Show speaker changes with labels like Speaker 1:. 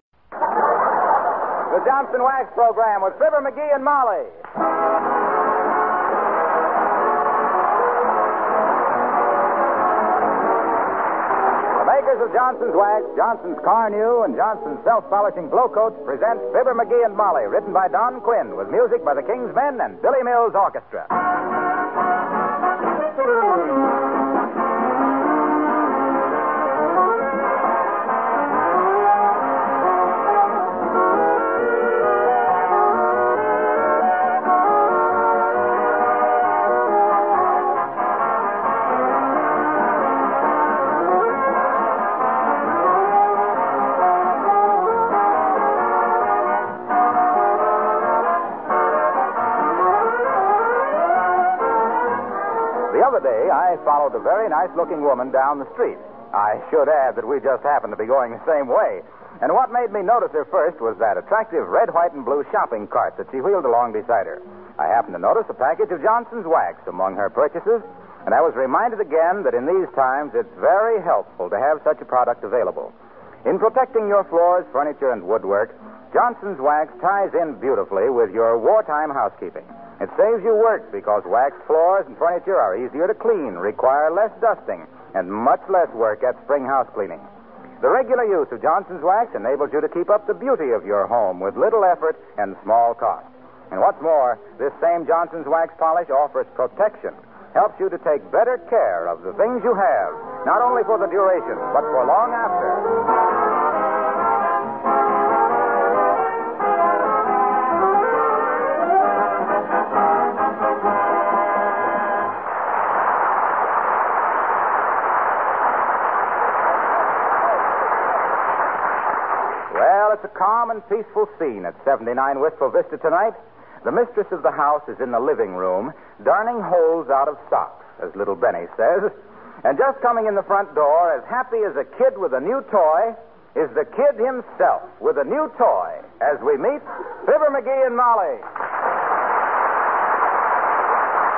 Speaker 1: The Johnson Wax Program with Fibber McGee and Molly. The makers of Johnson's Wax, Johnson's Carnew, and Johnson's Self Polishing Blow Coats present Fibber McGee and Molly, written by Don Quinn, with music by the King's Men and Billy Mills Orchestra. The other day, I followed a very nice looking woman down the street. I should add that we just happened to be going the same way. And what made me notice her first was that attractive red, white, and blue shopping cart that she wheeled along beside her. I happened to notice a package of Johnson's wax among her purchases, and I was reminded again that in these times it's very helpful to have such a product available. In protecting your floors, furniture, and woodwork, Johnson's wax ties in beautifully with your wartime housekeeping. It saves you work because waxed floors and furniture are easier to clean, require less dusting, and much less work at spring house cleaning. The regular use of Johnson's wax enables you to keep up the beauty of your home with little effort and small cost. And what's more, this same Johnson's wax polish offers protection, helps you to take better care of the things you have, not only for the duration, but for long after. Well, it's a calm and peaceful scene at 79 Wistful Vista tonight. The mistress of the house is in the living room, darning holes out of socks, as little Benny says. And just coming in the front door, as happy as a kid with a new toy, is the kid himself with a new toy as we meet Fibber McGee and Molly.